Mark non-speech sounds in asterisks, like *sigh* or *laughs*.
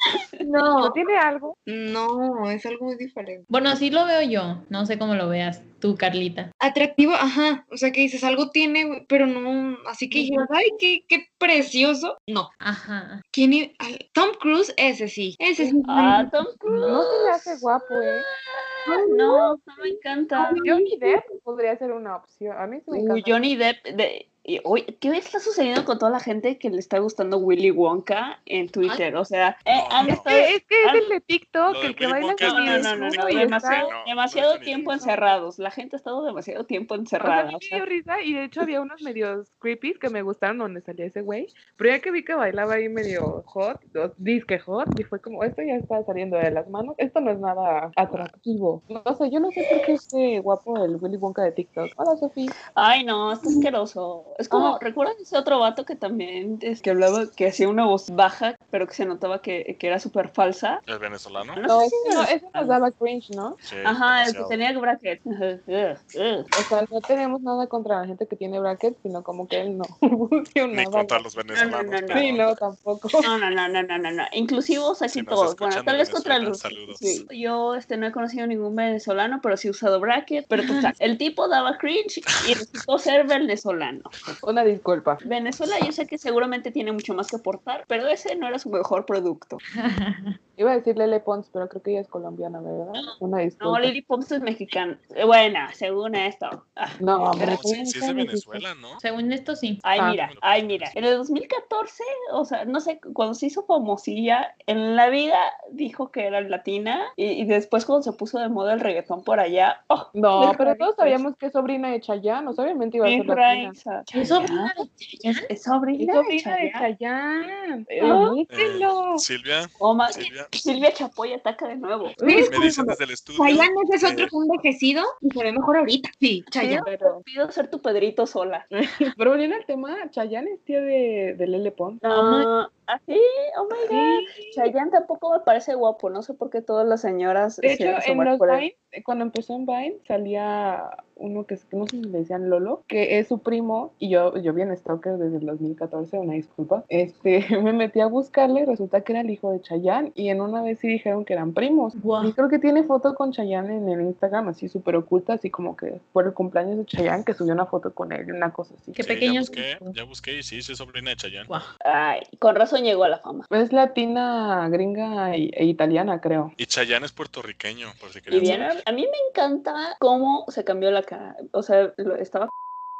¿No no. tiene algo? no, es algo muy diferente. Bueno, así lo veo yo. No sé cómo lo veas tú, Carlita. Atractivo, ajá. O sea, que dices, algo tiene, güey, pero no. Así que dijeras, ay, qué, qué precioso. No. Ajá. *laughs* ¿Quién i- al- Tom Cruise, ese sí. Ese sí. Ah, Tom Cruise. No se le hace guapo, ¿eh? No, no me encanta. Johnny Depp podría ser una opción. A mí sí me encanta. Uy, Johnny Depp. de- y, oye, ¿qué está sucediendo con toda la gente que le está gustando Willy Wonka en Twitter? O sea, eh, No, han no. estado es que es el de Lo TikTok, de el que Willy baila Wonka No, con no, no, no, no, y demasiado, está- demasiado no, no, tiempo no. encerrados. La gente ha estado demasiado tiempo O sea, a encerrada. mí o me sea, dio risa y de hecho había unos medios creepy que me gustaron donde salía ese güey, pero ya que vi que bailaba ahí medio hot, o disque hot, y fue como, esto ya está saliendo de las manos, esto no es nada atractivo. No sé, yo no sé por qué este guapo el Willy Wonka de TikTok. Hola, Sofía. Ay, no, está asqueroso. Es como, Ah. ¿recuerdan ese otro vato que también es que hablaba, que hacía una voz baja, pero que se notaba que, que era súper falsa? El venezolano. No, No, sé eso, si no, era- eso nos daba cringe, ¿no? Sí, Ajá, el que demasiado. tenía el bracket. Ugh, ugh, ugh. O sea, no tenemos nada contra la gente que tiene brackets, sino como que él no *laughs* funcionaba. Ni contra los venezolanos. No, no, no, pero- Sí, no, tampoco. *laughs* No, no, no, no, no, no, no. Inclusivos así Si nos todos. escuchan Bueno, de tal vez contra Venezuela, saludos. los. sí. Yo este, no he conocido ningún venezolano, pero sí he usado bracket. Pero pues, el tipo daba cringe y resultó ser venezolano. Una disculpa. Venezuela yo sé que seguramente tiene mucho más que aportar, pero ese no era su mejor producto. Iba a decir Lele Pons, pero creo que ella es colombiana, ¿verdad? Una No, disculpa. Lily Pons es mexicana. Eh, Buena, según esto. Ah, No, No, pero sí, sí es de ¿cómo dices? Venezuela, ¿no? Según esto, sí. Ay, Ah. mira, ay, mira. En el 2014, o sea, no sé, cuando se hizo famosilla, en la vida dijo que era latina y, y después cuando se puso de moda el reggaetón por allá, oh, No, Deja pero de todos cosas. sabíamos que es sobrina de Chayanne, o sea, obviamente iba a ser Efra latina. Isa- Es sobrina de Es, Chayanne. es sobrina, Es sobrina de de Chayanne. Chayanne. Eh, Ah. Eh, búsquenlo. Silvia, Oh, ma- Silvia, Silvia Chapoy ataca de nuevo. me dicen desde el estudio. Chayanne ese es eh, otro que ha envejecido y se ve mejor ahorita. Sí, Chayanne. Pero, Pido ser tu Pedrito sola. pero volviendo al tema, Chayanne es tía de, de Lele Pons. Ah, así, oh my god. Sí. Chayanne tampoco me parece guapo, no sé por qué todas las señoras De se hecho, en asoman los por él. Vine, eh, cuando empezó en Vine, salía uno que es- no sé si le decían Lolo, que es su primo, y yo, yo vi en Stalker desde el 2014, una disculpa. Este, *laughs* me metí a buscarle y resulta que era el hijo de Chayanne, y en una vez sí dijeron que eran primos. Guau. Y creo que tiene foto con Chayanne en el Instagram, así súper oculta, así como que por el cumpleaños de Chayanne que subió una foto con él, una cosa así. Qué sí, pequeño. Ya busqué, ya busqué y sí, sí es sobrina de Chayanne. Guau. Ay, con razón llegó a la fama. Es latina, gringa y- e italiana, creo. Y Chayanne es puertorriqueño, por si Y querían bien, a mí me encanta cómo se cambió la cara. O sea, *gasps* lo- estaba.